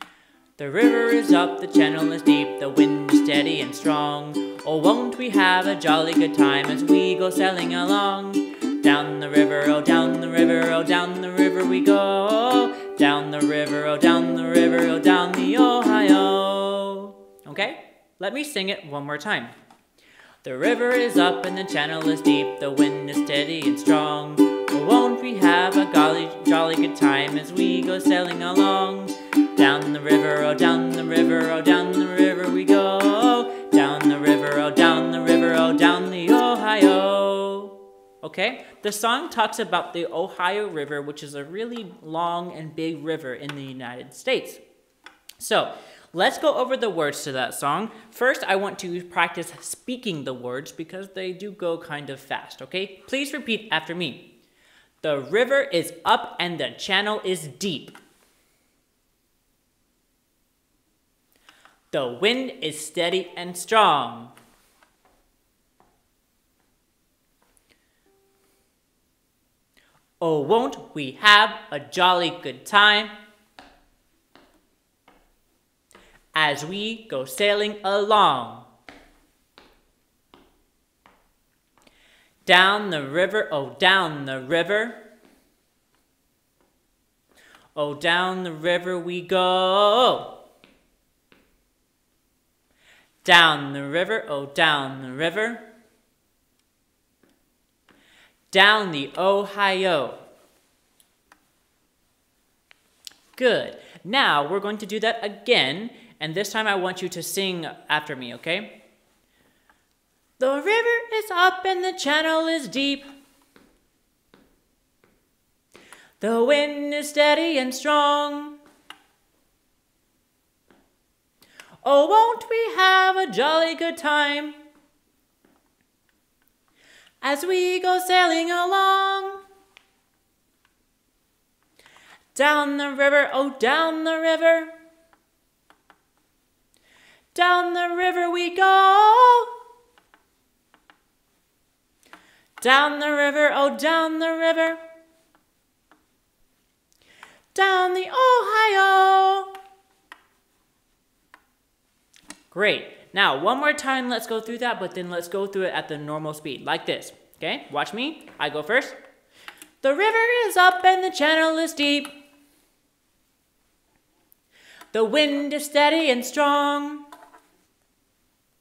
The river is up, the channel is deep, the wind is steady and strong. Oh, won't we have a jolly good time as we go sailing along? Down the river, oh, down the river, oh, down the river we go. Down the river, oh, down the river, oh, down the Ohio. Okay, let me sing it one more time. The river is up and the channel is deep, the wind is steady and strong. Oh, won't we have a golly, jolly good time as we go sailing along? Down the river, oh down the river, oh down the river we go. Down the river, oh down the river, oh down the Ohio. Okay, the song talks about the Ohio River, which is a really long and big river in the United States. So, let's go over the words to that song. First, I want to practice speaking the words because they do go kind of fast, okay? Please repeat after me. The river is up and the channel is deep. The wind is steady and strong. Oh, won't we have a jolly good time as we go sailing along? Down the river, oh, down the river. Oh, down the river we go. Down the river, oh down the river. Down the Ohio. Good. Now we're going to do that again, and this time I want you to sing after me, okay? The river is up and the channel is deep. The wind is steady and strong. Oh, won't we have a jolly good time as we go sailing along? Down the river, oh, down the river. Down the river we go. Down the river, oh, down the river. Down the Ohio. Great. Now, one more time, let's go through that, but then let's go through it at the normal speed, like this. Okay, watch me. I go first. The river is up and the channel is deep. The wind is steady and strong.